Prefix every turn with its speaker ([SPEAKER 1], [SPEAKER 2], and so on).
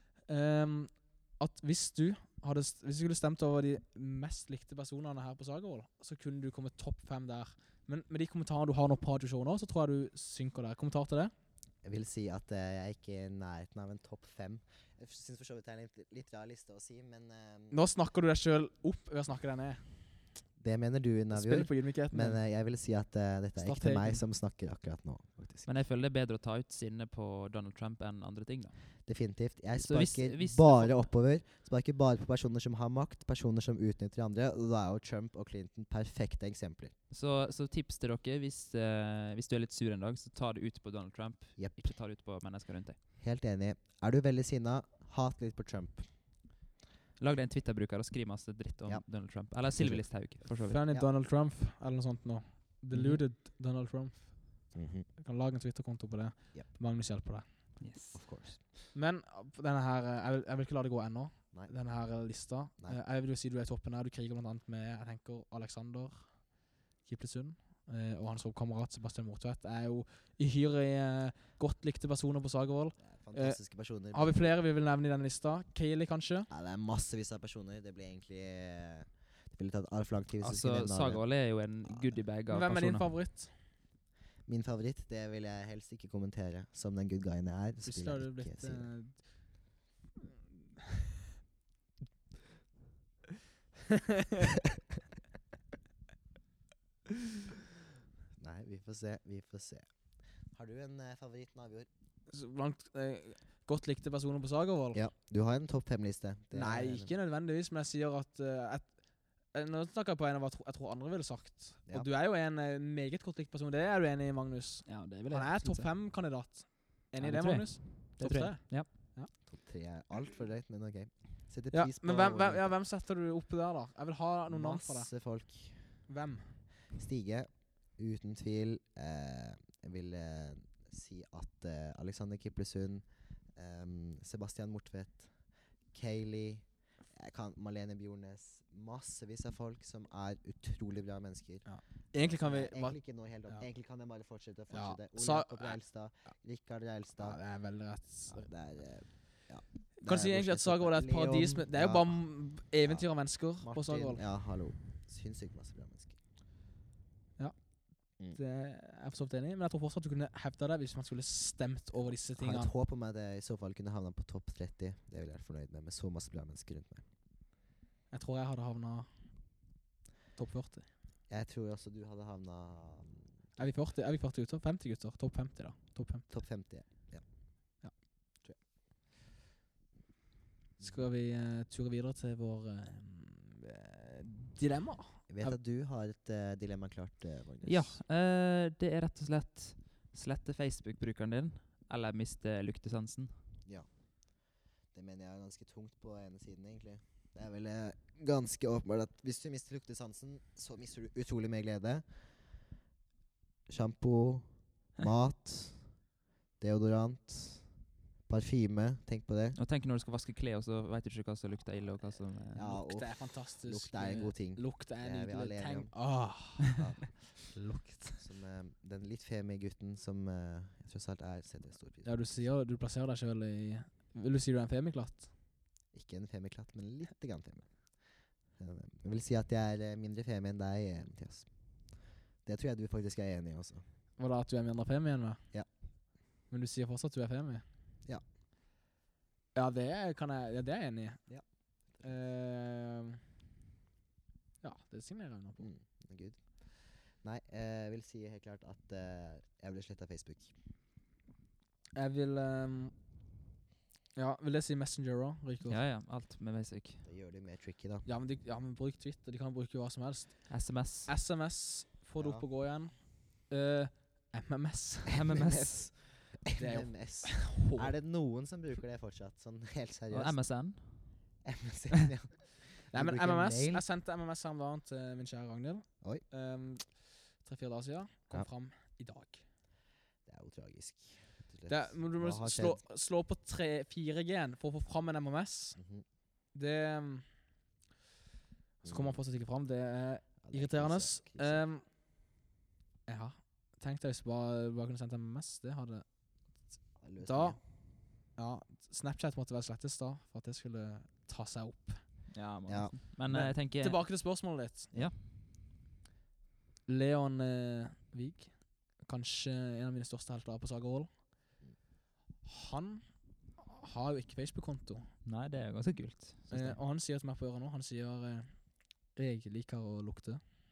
[SPEAKER 1] Ehm, at hvis du hadde st- Hvis du skulle stemt over de mest likte personene her på Sagervoll, så kunne du komme topp fem der. Men med de kommentarene du har nå på radioshowet nå, så tror jeg du synker der. Kommentar til det?
[SPEAKER 2] Jeg vil si at eh, jeg er ikke i nærheten av en topp fem. Jeg syns for så vidt det er en litt, litt rar liste å si, men ehm,
[SPEAKER 1] Nå snakker du deg sjøl opp ved å snakke deg ned.
[SPEAKER 2] Det mener du, Navjord.
[SPEAKER 1] Spiller på ydmykheten.
[SPEAKER 2] Men
[SPEAKER 1] din.
[SPEAKER 2] eh, jeg vil si at eh, dette er ikke
[SPEAKER 1] Strategen.
[SPEAKER 2] meg som snakker akkurat nå. faktisk.
[SPEAKER 3] Men jeg føler det er bedre å ta ut sinne på Donald Trump enn andre ting. da.
[SPEAKER 2] Definitivt. Jeg
[SPEAKER 3] Så hvis-
[SPEAKER 2] sparker
[SPEAKER 3] hvis det
[SPEAKER 2] bare
[SPEAKER 3] folk-
[SPEAKER 2] oppover. Sparker bare på personer som har makt, personer som utnytter andre. Og da er jo Trump og Clinton perfekte eksempler.
[SPEAKER 3] Så, så tips til dere, hvis, eh, hvis du er litt sur en dag, så ta det ut på Donald Trump.
[SPEAKER 2] Jepp.
[SPEAKER 3] Ikke ta det ut på mennesker rundt deg.
[SPEAKER 2] Helt enig. Er du veldig sinna, hat litt på Trump.
[SPEAKER 3] Lag deg en Twitter-bruker og skriv masse dritt om
[SPEAKER 2] Ja.
[SPEAKER 3] Donald Trump. Eller Sylvi Listhaug, for så vidt.
[SPEAKER 1] Fanny
[SPEAKER 2] eh, Ja.
[SPEAKER 1] Donald Trump, eller noe sånt nå. Deluded Donald Trump.
[SPEAKER 2] Mhm,
[SPEAKER 1] Jeg kan lage en Twitter-konto på det.
[SPEAKER 2] Yep.
[SPEAKER 1] Magnus hjelper deg.
[SPEAKER 3] Yes.
[SPEAKER 2] Of course.
[SPEAKER 1] Men uh, denne her, eh, jeg vil, jeg vil ikke la det gå ennå,
[SPEAKER 2] Nei.
[SPEAKER 1] denne her eh, lista.
[SPEAKER 2] Nei.
[SPEAKER 1] Eh, Jeg vil jo si du er i toppen her. Du kriger blant annet med jeg tenker, Alexander Kiplesund. eh, og hans kamerat Sebastian Mortvedt er jo uhyre eh, godt likte personer på Sagervoll.
[SPEAKER 2] Fantastiske personer.
[SPEAKER 1] Har vi flere vi vil nevne i denne lista? Kayleigh, kanskje?
[SPEAKER 2] Ja, det er massevis av personer. Det blir egentlig eh, Det blir tatt altfor lang tid. hvis vi skulle
[SPEAKER 3] Altså,
[SPEAKER 2] nevne alle.
[SPEAKER 3] Saga Ole er jo en goodiebag av
[SPEAKER 1] Hvem er din
[SPEAKER 3] personer.
[SPEAKER 1] favoritt?
[SPEAKER 2] Min favoritt, det vil jeg helst ikke kommentere. Som den good guyen jeg er. så vil
[SPEAKER 1] Plutselig har
[SPEAKER 2] jeg
[SPEAKER 1] du
[SPEAKER 2] ikke
[SPEAKER 1] blitt eh,
[SPEAKER 2] si det. Nei, vi får se. Vi får se. Har du en eh, favoritt, Navjord?
[SPEAKER 1] eh, så blant eh, godt likte personer på Sagervoll?
[SPEAKER 2] Ja. Du har en topp fem-liste. Det er jeg
[SPEAKER 1] Nei,
[SPEAKER 2] enig
[SPEAKER 1] ikke nødvendigvis, men jeg sier at eh, et, eh, Nå snakker jeg på en av hva jeg tro- jeg tror andre ville sagt.
[SPEAKER 2] Ja.
[SPEAKER 1] Og du er jo en eh, meget godt likt person. Det er du enig i, Magnus?
[SPEAKER 3] Ja, det vil jeg
[SPEAKER 1] Han er
[SPEAKER 3] absolutt
[SPEAKER 1] topp
[SPEAKER 3] si.
[SPEAKER 1] fem-kandidat. Enig
[SPEAKER 3] Ja,
[SPEAKER 1] i
[SPEAKER 3] det
[SPEAKER 1] det,
[SPEAKER 3] tror jeg.
[SPEAKER 1] Magnus?
[SPEAKER 3] Det
[SPEAKER 1] Topp
[SPEAKER 3] tror jeg. Ja.
[SPEAKER 2] i. Topp tre er altfor drøyt, men OK. Setter
[SPEAKER 1] Ja,
[SPEAKER 2] pris på
[SPEAKER 1] men hvem,
[SPEAKER 2] vår
[SPEAKER 1] hvem,
[SPEAKER 2] lytter.
[SPEAKER 1] ja, hvem setter du oppe der, da? Jeg vil ha noen navn fra deg.
[SPEAKER 2] Masse folk.
[SPEAKER 1] Hvem?
[SPEAKER 2] Stige, uten tvil. Eh, jeg vil eh, si at eh, Alexander Kiplesund, ehm, Sebastian Mortvedt, Kayleigh jeg kan, Malene Bjornes Massevis av folk som er utrolig bra mennesker.
[SPEAKER 1] Egentlig kan vi
[SPEAKER 2] Nei,
[SPEAKER 1] hva-
[SPEAKER 2] egentlig ikke nå helt opp.
[SPEAKER 1] Ja.
[SPEAKER 2] Egentlig kan jeg bare fortsette og
[SPEAKER 1] Ja.
[SPEAKER 2] fortsette. Ole
[SPEAKER 1] Sa-
[SPEAKER 2] Jakob
[SPEAKER 1] eh,
[SPEAKER 2] Reilstad, Rikard
[SPEAKER 1] ja,
[SPEAKER 2] Reilstad
[SPEAKER 1] Det er veldig rett.
[SPEAKER 2] ja, Det er eh, ja. Det
[SPEAKER 1] Kan
[SPEAKER 2] er
[SPEAKER 1] si
[SPEAKER 2] hvor
[SPEAKER 1] egentlig
[SPEAKER 2] skal jeg
[SPEAKER 1] at Sagervoll er et
[SPEAKER 2] stoppe?
[SPEAKER 1] paradis
[SPEAKER 2] Leon,
[SPEAKER 1] med Det er jo
[SPEAKER 2] ja.
[SPEAKER 1] bare m- eventyr av mennesker på
[SPEAKER 2] Martin,
[SPEAKER 1] Sagervoll.
[SPEAKER 2] Ja, hallo. Sinnssykt masse bra mennesker.
[SPEAKER 1] Det er jeg for så vidt enig i, men jeg tror fortsatt du kunne hevda det hvis man skulle stemt over disse
[SPEAKER 2] Jeg har
[SPEAKER 1] tingene.
[SPEAKER 2] et håp om at jeg i så fall kunne havna på topp 30. Det ville jeg vært fornøyd med, med så masse bra mennesker rundt meg.
[SPEAKER 1] Jeg tror jeg hadde havna topp 40.
[SPEAKER 2] Jeg tror også du hadde um, havna
[SPEAKER 1] Er vi 40, er vi 40 gutter? 50 gutter? Topp 50, da. Topp 50.
[SPEAKER 2] topp 50.
[SPEAKER 1] Skal vi eh, ture videre til vår eh, dilemma?
[SPEAKER 2] Jeg vet at du har et eh, dilemma klart, eh, Magnus.
[SPEAKER 3] Ja, eh, det er rett og slett slette Facebook-brukeren din, eller miste luktesansen.
[SPEAKER 2] ja. Det mener jeg er ganske tungt på ene siden, egentlig. Det er vel eh, ganske åpenbart at hvis du mister luktesansen, så mister du utrolig mye glede. Sjampo, mat, deodorant, parfyme. Tenk på det.
[SPEAKER 3] Og tenk når du skal vaske klær, og så vet du ikke hva som lukter ille, og hva som eh,
[SPEAKER 2] Ja,
[SPEAKER 1] Lukt
[SPEAKER 2] uff.
[SPEAKER 1] er fantastisk. eh,
[SPEAKER 2] Lukt er en god ting.
[SPEAKER 1] Lukt er
[SPEAKER 2] Det er vi alle
[SPEAKER 1] nydelig.
[SPEAKER 2] enige
[SPEAKER 1] Tenk Ah, Åh.
[SPEAKER 2] Lukt. Som eh, den litt femi gutten som eh, jeg tross alt er, setter stor pris på.
[SPEAKER 1] Ja, du sier Du plasserer deg sjøl i Vil du si du er en femiklatt?
[SPEAKER 2] Ikke en femiklatt, men lite grann femi. Eh, Jeg vil si at jeg er eh, mindre femi enn deg, eh, Mathias. Det tror jeg du faktisk er enig i også.
[SPEAKER 1] Var det at du er mindre femi enn meg?
[SPEAKER 2] Ja.
[SPEAKER 1] Men du sier fortsatt at du er femi?
[SPEAKER 2] Ja.
[SPEAKER 1] Ja, det kan jeg Ja, det er jeg enig i.
[SPEAKER 2] Ja.
[SPEAKER 1] Eh, ja, det signerer jeg under på.
[SPEAKER 2] Mm, good. Nei, eh, jeg vil si helt klart at eh, jeg ble sletta av Facebook.
[SPEAKER 1] Jeg vil ehm, Ja, vil det si Messenger òg?
[SPEAKER 3] ja, ja, alt med basic.
[SPEAKER 2] Det gjør det mer tricky, da.
[SPEAKER 1] Ja, men de, ja, men bruk Twitter. De kan bruke hva som helst.
[SPEAKER 3] SMS.
[SPEAKER 1] SMS får du
[SPEAKER 2] Ja.
[SPEAKER 1] opp og gå igjen. Eh, MMS.
[SPEAKER 3] MMS.
[SPEAKER 1] Det er jo
[SPEAKER 2] MMS. Er det noen som bruker det fortsatt? Sånn helt
[SPEAKER 3] Og
[SPEAKER 2] seriøst?
[SPEAKER 3] MSN.
[SPEAKER 2] MSN, ja.
[SPEAKER 1] Nei,
[SPEAKER 2] Du
[SPEAKER 1] men
[SPEAKER 2] bruker
[SPEAKER 1] MMS
[SPEAKER 2] mail?
[SPEAKER 1] Jeg sendte MMS her om dagen til min kjære Ragnhild.
[SPEAKER 2] Oi.
[SPEAKER 1] Ehm, Tre-fire dager siden. Kom
[SPEAKER 2] Ja.
[SPEAKER 1] fram i dag.
[SPEAKER 2] Det er jo tragisk. rett og slett.
[SPEAKER 1] Det, er- men du må
[SPEAKER 2] Hva har
[SPEAKER 1] slå,
[SPEAKER 2] skjedd?
[SPEAKER 1] slå på 4G-en for å få fram en MMS.
[SPEAKER 2] Mhm.
[SPEAKER 1] Det ehm, Så kommer han fortsatt ikke fram. Det er
[SPEAKER 2] Mm. Ja, det er
[SPEAKER 1] irriterende.
[SPEAKER 2] krise, krise.
[SPEAKER 1] Um, ja. Tenk deg hvis du bare, bare kunne sendt MMS. Det hadde
[SPEAKER 2] Det er løsningen.
[SPEAKER 1] Da Ja, Snapchat måtte være slettes da, for at det skulle ta seg opp.
[SPEAKER 3] Ja, må
[SPEAKER 2] Ja.
[SPEAKER 3] nesten. Men eh, jeg tenker
[SPEAKER 1] Tilbake til spørsmålet ditt.
[SPEAKER 3] Ja.
[SPEAKER 1] Leon eh, Wiig, kanskje en av mine største helter på Sagervoll. Han har jo ikke Facebook-konto,
[SPEAKER 3] Nei, det er jo ganske kult. synes
[SPEAKER 1] eh,
[SPEAKER 3] jeg.
[SPEAKER 1] og han sier til meg på øret nå Han sier eh, 'Jeg liker å lukte'.